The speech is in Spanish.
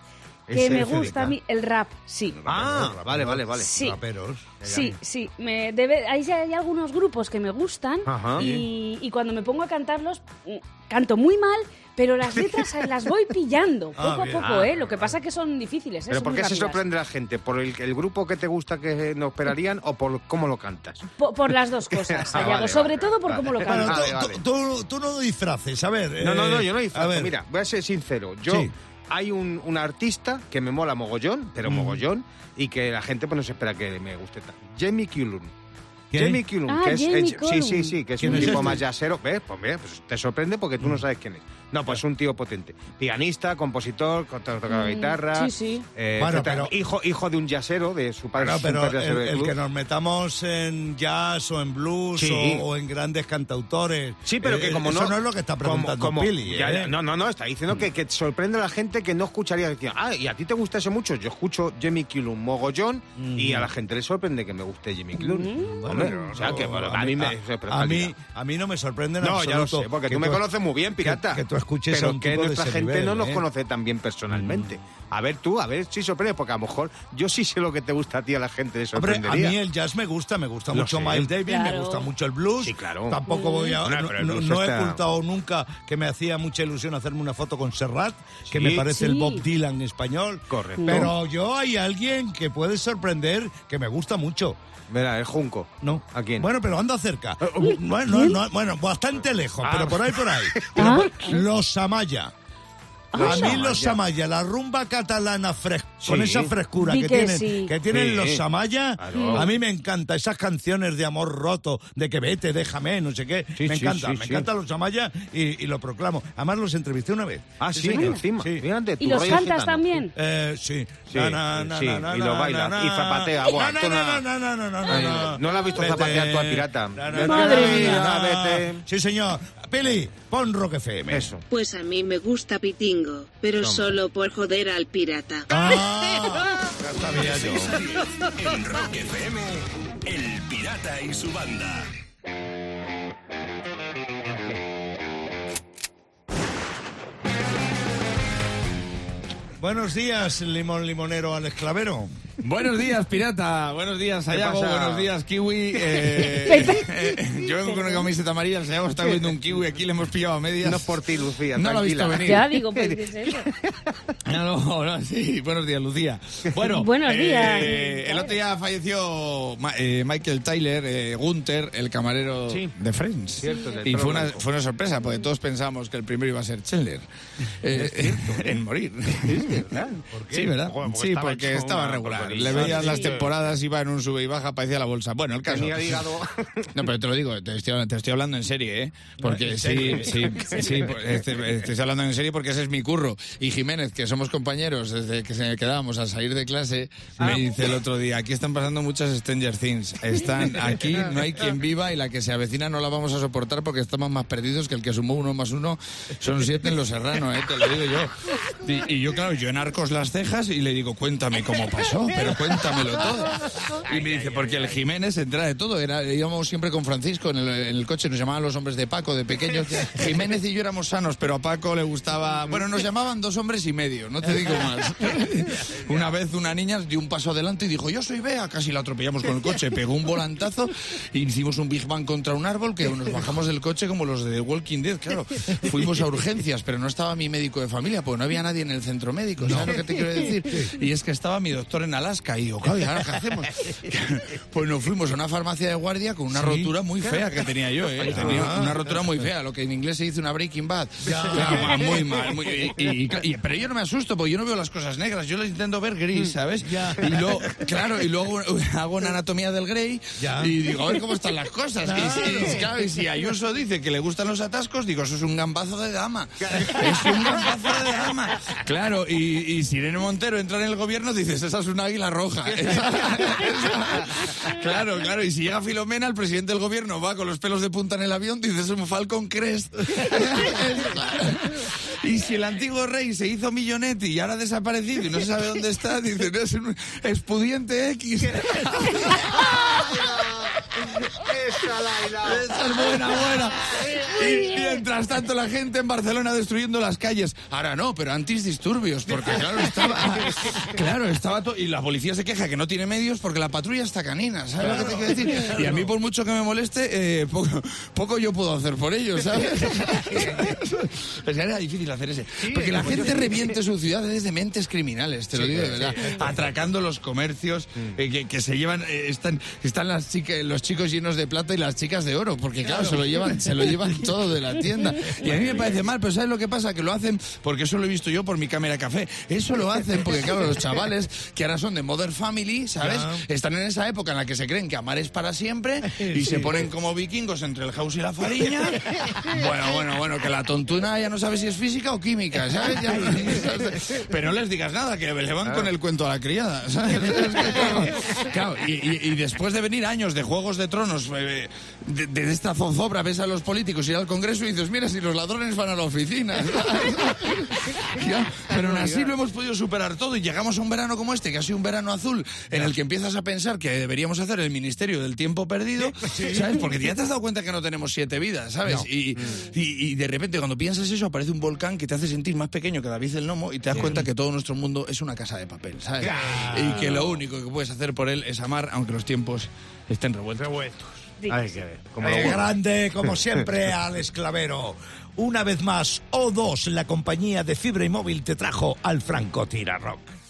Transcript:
Que me gusta a mí el rap, sí. Ah, Raperos, vale, vale, vale. Sí. Raperos. Sí, sí. Me debe, hay, hay algunos grupos que me gustan y, y cuando me pongo a cantarlos, mm, canto muy mal, pero las letras las voy pillando Ah, poco a poco, ¿eh? Lo que pasa es que son difíciles, ¿eh? ¿Pero son por qué se sorprende la gente? ¿Por el, el grupo que te gusta que no esperarían o por cómo lo cantas? Po- Por, las dos cosas, Ah, vale, Sobre vale, todo por vale. cómo lo Bueno. Vale, tú, tú- tú no disfraces, a ver. No, no, no, eh, yo no a disfrazo. ver. Mira, voy a ser sincero. Yo Sí. Hay un, un artista que me mola mogollón, pero Mm. mogollón, y que la gente pues no se espera que me guste tanto. Jamie Cullum. Jamie Cullum, Ah, que es, Jamie es- sí, sí, sí, que es ¿Quién un es tipo este? más yacero. ¿Ves? Pues, pues te sorprende porque tú no sabes quién es. No, pues un tío potente. Pianista, compositor, con- toca la Mm, guitarra. sí, sí. eh, Bueno, pero- hijo, hijo de un yacero, de su padre. Bueno, pero padre el, que nos metamos en jazz o en blues Sí. o, o en grandes cantautores. Sí, pero que eh, como eso no... no es lo que está preguntando como- Pili, ya, ¿eh? ya, no, no, no, está diciendo que, que sorprende a la gente que no escucharía. Decía, ah, ¿y a ti te gusta ese mucho? Yo escucho Jamie Cullum mogollón y a la gente le sorprende que me guste Jamie Cullum. Bueno, Hombre, no, o sea, que no, bueno, a mí me... a, mí, a mí no me sorprende en No, ya lo sé, porque que tú me conoces muy bien, pirata. Que, que tú escuches pero a un que tipo de nuestra gente nivel, no nos ¿eh? conoce tan bien personalmente. A ver tú, a ver si sorprende, porque a lo mejor yo sí sé lo que te gusta a ti, a la gente le Hombre, a sorprendería. mí el jazz me gusta, me gusta Lo mucho sé. Miles Davis, me gusta mucho el blues. Sí, claro. Tampoco voy a. No, No, he está- ocultado nunca que me hacía mucha ilusión hacerme una foto con Serrat, que Sí. me parece el. Bob Dylan español. Correcto. Pero yo hay alguien que puede sorprender que me gusta mucho. Verá, el Junco. No. ¿A quién? Bueno, pero anda cerca. Bueno, no, no, bueno, bastante lejos, Ah. pero por ahí, por ahí. Ah. Los Amaya. A mí los Amaya. Amaya, la rumba catalana fres- Sí. con esa frescura Di que, que tienen, sí. que tienen Sí. los Amaya, Claro. a mí me encanta esas canciones de amor roto, de que vete, déjame, no sé qué. Sí, me sí, encanta, sí, me sí. encantan los Amaya y, y lo proclamo. Además los entrevisté una vez. Ah, sí, encima. Fíjate, ¿Y los cantas gitano. también? Eh, sí. Sí, Na, na, na, sí, na, na, y lo baila, na, y zapatea. No, Buah, no, no, no- no, no, no, no, no, no. no la has visto Vete. zapatear tú al pirata. Na, na, Vete, na, Madre mía. Sí, señor. Pili, pon Rock FM. Eso. Pues a mí me gusta Pitingo, pero Toma. solo por joder al pirata. Ah, ya sabía yo. 6 a 10 en Rock FM, El Pirata y su banda. Buenos días, limón limonero al esclavero. Buenos días, pirata. Buenos días, Sayago. pasa? Buenos días, Kiwi. Eh, eh, yo vengo con una camiseta amarilla. El Sayago está viendo un Kiwi. Aquí le hemos pillado a medias. No es por ti, Lucía, No lo ha tranquila. visto venir. Ya digo, pues, ¿qué es eso? No, no, no, sí. Buenos días, Lucía. Bueno, Buenos eh, días. el otro día falleció Ma- eh, Michael Tyler, eh, Gunther, el camarero Sí. de Friends. Cierto, y fue una, blanco. fue una sorpresa, porque todos pensábamos que el primero iba a ser Chandler. Eh, en morir. Es verdad. ¿Por qué? Sí, ¿verdad? Porque sí, estaba porque estaba una regular. Le veías las temporadas, iba en un sube y baja, parecía la bolsa. Bueno, el caso. Tenía hígado. No, pero te lo digo, te estoy, te estoy hablando en serie, ¿eh? Porque ¿En sí, sí, sí, pues, este- te estoy hablando en serio porque ese es mi curro. Y Jiménez, que somos compañeros desde que se quedábamos al salir de clase, me dice el otro día, aquí están pasando muchas Stranger Things. Están aquí, no hay quien viva y la que se avecina no la vamos a soportar porque estamos más perdidos que el que sumó uno más uno son siete en Los Serrano, ¿eh? Te lo digo yo. Y, y yo, claro, yo en arcos las cejas y le digo, cuéntame cómo pasó, pero cuéntamelo todo. Y me dice, porque el Jiménez se entera de todo. Era, íbamos siempre con Francisco en el, en el coche, nos llamaban los hombres de Paco, de pequeños. Jiménez y yo éramos sanos, pero a Paco le gustaba... Bueno, nos llamaban dos hombres y medio, no te digo más. Una vez una niña dio un paso adelante y dijo, yo soy Bea, casi la atropellamos con el coche, pegó un volantazo y hicimos un Big Bang contra un árbol que nos bajamos del coche como los de The Walking Dead, claro. Fuimos a urgencias, pero no estaba mi médico de familia, porque no había nadie en el centro médico, ¿sabes lo que te quiero decir? Y es que estaba mi doctor en Alaska y digo, claro, ¿y ahora qué hacemos? Pues nos fuimos a una farmacia de guardia con una Sí. rotura muy fea que tenía yo, ¿eh? Tenía Ah. una rotura muy fea, lo que en inglés se dice una breaking bad. Claro, muy mal. muy- y- y- pero yo no me asusto porque yo no veo las cosas negras, yo las intento ver gris, ¿sabes? Y luego, claro, y luego hago una anatomía del Grey Ya. y digo, a ver cómo están las cosas. Y, y, claro, y si Ayuso dice que le gustan los atascos, digo, eso es un gambazo de dama. Es un gambazo de dama. Claro, y, y si Irene Montero entra en el gobierno, dices, esa es una águila roja. Claro, claro, y si llega Filomena, el presidente del gobierno va con los pelos de punta en el avión, dices, es un Falcon Crest. Y si el antiguo rey se hizo millonetti y ahora ha desaparecido y no se sabe dónde está, dicen, es un expudiente X. Esa es buena, buena. Y mientras tanto la gente en Barcelona destruyendo las calles. Ahora no, pero antidisturbios, porque claro, estaba... Claro, estaba todo... Y la policía se queja que no tiene medios porque la patrulla está canina, ¿sabes lo que te quiero decir? Y a mí por mucho que me moleste, eh, poco, poco yo puedo hacer por ellos, ¿sabes? Es que era difícil hacer ese. Porque la gente reviente su ciudad desde mentes criminales, te lo digo de verdad. Atracando los comercios eh, que, que se llevan, eh, están, están las chicas, los chicos llenos de plata y las chicas de oro, porque claro, se lo llevan, se lo llevan todo de la tienda. Y a mí me parece mal, pero ¿sabes lo que pasa? Que lo hacen, porque eso lo he visto yo por mi cámara café. Eso lo hacen porque, claro, los chavales que ahora son de Modern Family, ¿sabes? Están en esa época en la que se creen que amar es para siempre y se ponen como vikingos entre el house y la fariña. Bueno, bueno, bueno, que la tontuna ya no sabe si es física o química, ¿sabes? Ya pero no les digas nada, que le van con el cuento a la criada, ¿sabes? Claro, y, y- y después de venir años de Juegos de Tronos, eh, de, de esta zozobra, ves a los políticos ir al Congreso y dices, mira, si los ladrones van a la oficina. Ya, pero aún así lo hemos podido superar todo y llegamos a un verano como este, que ha sido un verano azul, en el que empiezas a pensar que deberíamos hacer el Ministerio del Tiempo Perdido, ¿sabes? Porque ya te has dado cuenta que no tenemos siete vidas, ¿sabes? Y, y- y de repente cuando piensas eso aparece un volcán que te hace sentir más pequeño que David el Nomo y te das cuenta que todo nuestro mundo es una casa de papel, ¿sabes? Y que lo único que puedes hacer por él es amar, aunque los tiempos estén revueltos. Hay que ver. Como Eh, lo- grande, como siempre, al esclavero. Una vez más, O2, la compañía de fibra y móvil, te trajo al Franco Rock.